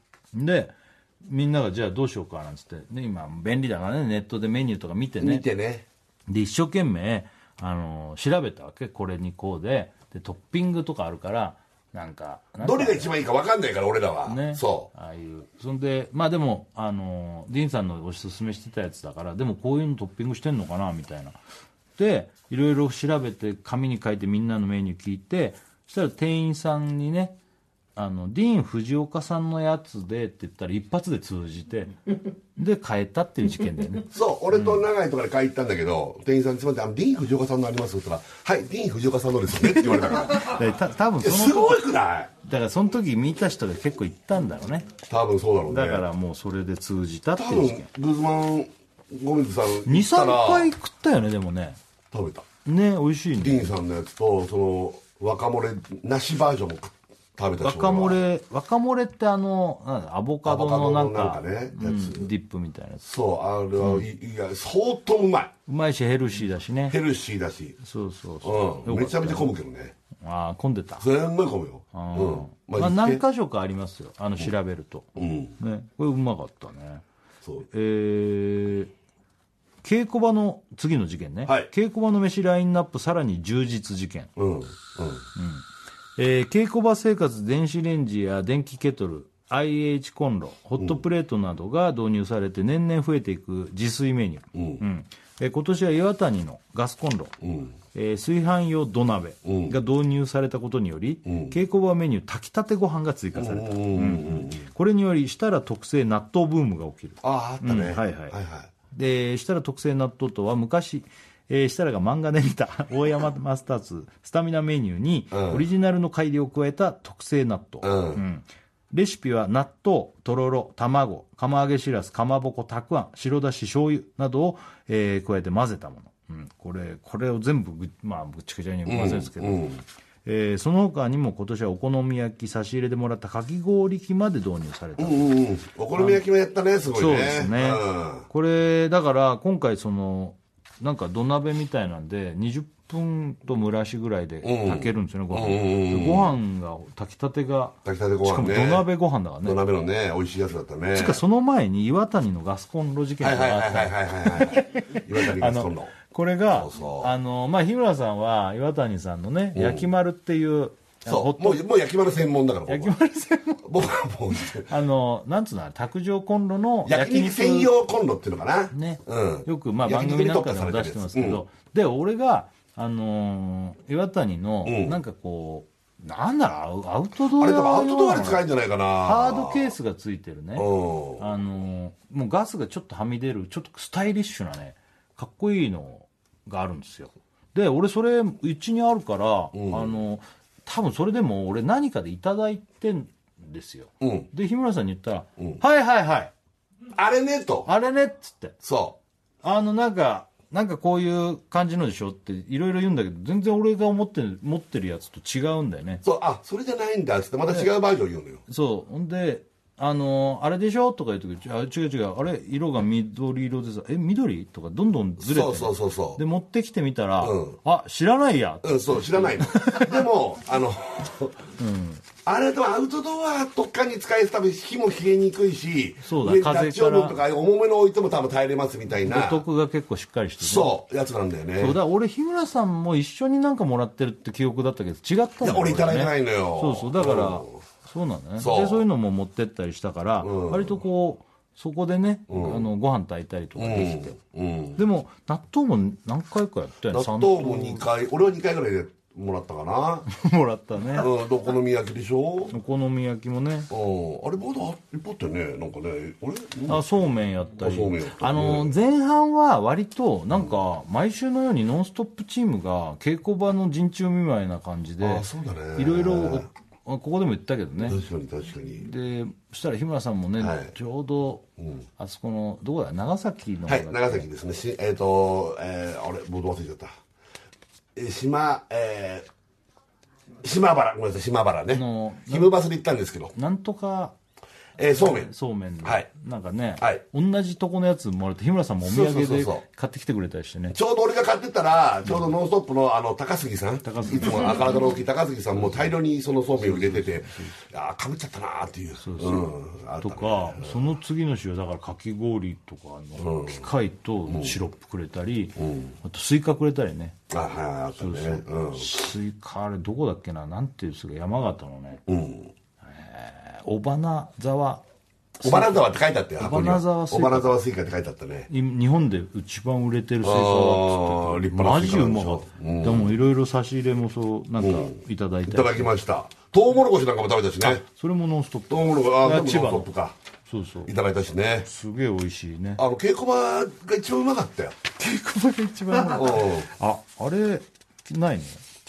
でみんながじゃあどうしようかなんつって、ね、今便利だからねネットでメニューとか見てね見てね。で一生懸命あの調べたわけこれにこうででトッピングとかあるからなんかなんかどれが一番いいか分かんないから、俺らは。ね、そああいうそんでまあでもあのディーンさんのおすすめしてたやつだからでもこういうのトッピングしてんのかなみたいなでいろいろ調べて紙に書いてみんなのメニュー聞いてそしたら店員さんにねあのディーン・藤岡さんのやつでって言ったら一発で通じてで変えたっていう事件だよねう。そう、俺と長井とかで買い行ったんだけど、店員さんにすみません、あの、ディーン・藤岡さんのありますって言ったら、はい、ディーン・藤岡さんのですよねって言われた から。だからた多分いやそすのごいくないだからその時見た人が結構言ったんだろうね多分そうだろうね。だからもうそれで通じたって多いう分事件、グズマン・ゴメズさん行ったら23回食ったよねでもね食べた。ね美味しいねディーンさんのやつと、その、若漏れなしバージョンも食べたし若漏俺はれ若漏れってあのなんだアボカドのアなんボかカドのなんかねやつうんディップみたいなやつそう、あれは、いいや、相当うまい。うまいしヘルシーだしねヘルシーだし。そうそうそううん、よかめっちゃめちゃ混むけどねたああ混んでたすんごい混むようんうんまあ、まあ何実験箇所かありますよあの調べると、うんねこれうまかったねそうえー稽古場の次の事件ね、はい稽古場の飯ラインナップさらに充実事件、うんうんえー稽古場生活電子レンジや電気ケトル IH コンロホットプレートなどが導入されて年々増えていく自炊メニュー、うんうんえー今年は岩谷のガスコンロ、うんえー炊飯用土鍋が導入されたことにより、ん稽古場メニュー炊きたてご飯が追加された、うんうんこれにより設楽特製納豆ブームが起きるあああったねうんはいはいはいで設楽特製納豆とは昔、えー設楽が漫画で見 た大山マスターズスタミナメニューにんオリジナルの改良を加えた特製納豆、うんうんレシピは納豆、とろろ、卵、釜揚げしらす、かまぼこ、たくあん、白だし、醤油などを、えー加えて混ぜたもの。うん、これ、これを全部ぐ、まあ、ぐっちゃぐちゃに混ぜるんですけど、えーその他にも今年はお好み焼き差し入れでもらったかき氷機まで導入された。うんうんうんお好み焼きもやったねすごいねそうですね、うんこれだから今回そのなんか土鍋みたいなんで20分と蒸らしぐらいでうん炊けるんですよね、ご飯、うんご飯が炊きたてが炊きたてご飯ねしかも土鍋ご飯だからね土鍋のね美味しいやつだったねしかその前に岩谷のガスコンロ事件はいがはいはいはあいったはいはい岩谷 ガスコンロこれがそうそうあのまあ日村さんは岩谷さんのね、ん焼き丸っていうあのホそうットもうもう焼き丸専門だから焼僕きは丸専門僕はもうあのなんつうのあれ卓上コンロの焼肉専用コンロっていうのかなねうんよくまあ焼番き組肉になん特か化さでもれてる出やつしてますけど、で俺が、あのー岩谷のうんなんかこう、なんだろうアウアウトドあアれ多用分のアウトドアで使えるんじゃないかなハードケースがついてるね、うんあのーもうガスがちょっとはみ出るちょっとスタイリッシュなねかっこいいのがあるんですよで俺それうちにあるから、あのー多分それでも俺何かでいただいてんですようんで日村さんに言ったら「はいはいはいあれねとあれね」っつってそあのなんかなんかこういう感じのでしょっていろいろ言うんだけど全然俺が思ってる持ってるやつと違うんだよねうそうあそれじゃないんだっつってまた違うバージョン言うのよそうほんであのーあれでしょとか言うとあ違う違うあれ色が緑色でさえ緑とかどんどんずれてそうそうそうそうで持ってきてみたら、うんあ知らないやうん、そう、知らないの。でも、あの、あれとアウトドアとかに使えて多分火も冷えにくいし、そうだ上に風ダッチオーブンとかか重めの置いても多分耐えれますみたいな、得が結構しっかりしてるそう、やつなんだよね。そうだから俺日村さんも一緒になんかもらってるって記憶だったけど違ったんだよいや俺いただいてねないのよそうそうだから、うんそうなんだねそうでそういうのも持ってったりしたから、割とこうそこでね、あのご飯炊いたりとかできて、うん。でも納豆も何回かやったよね納豆も2回、俺は2回ぐらいでもらったかな。 3回もらったねうん、でお好み焼きでしょお好み焼きもうねん、あれまだ一歩ってね、なんかね、俺、うんあそうめんやったりあそうめんやったりあの前半は割となんか毎週のように「ノンストップ!」チームが稽古場の陣中見舞いな感じであそうだねいろいろおあここでも言ったけどね確かに確かに。でそしたら日村さんもね、はいちょうど、あそこのどこだ長崎の方だはい、長崎ですね。しえっ、と、えー、あれ、ボード忘れちゃった。えー島、えー、島原、ごめんなさい、島原のね。ヒムバスで行ったんですけど、なんとかえー、そうめん。そうめんの、はいなんかね、はい同じとこのやつもらって日村さんもお土そう産そうそうでそう買ってきてくれたりしてねちょうど俺が買ってたら、ちょうど「ノンストップの」あの高杉さん、高杉いつも赤々の大きい高杉さんも大量にそのそうめんを入れてて、ああ、かぶっちゃったなーっていう、うん、あったとねか、その次の週はだからかき氷とかの機械とシロップくれたり、あとスイカくれたりねあはい、あったね、うんスイカあれどこだっけななんていうんですか山形のね、えー小花沢小花沢って書いてあったよ、箱には小花沢スイカ小花沢スイカって書いてあったね。い日本で一番売れてるスイカだあーっつって立た派なマスイジカうなんでしまかょった、でもいろいろ差し入れもそうなんかいただいいたたりだきました。トウモロコシなんかも食べたしね。それも「ノンストップ!」トウモロコシ、ああ、あでも千葉のノンストップか。そうそういただいたしね。すげえ美味しいねあの、稽古場が一番うまかったよ。稽古場が一番うん。ああれないね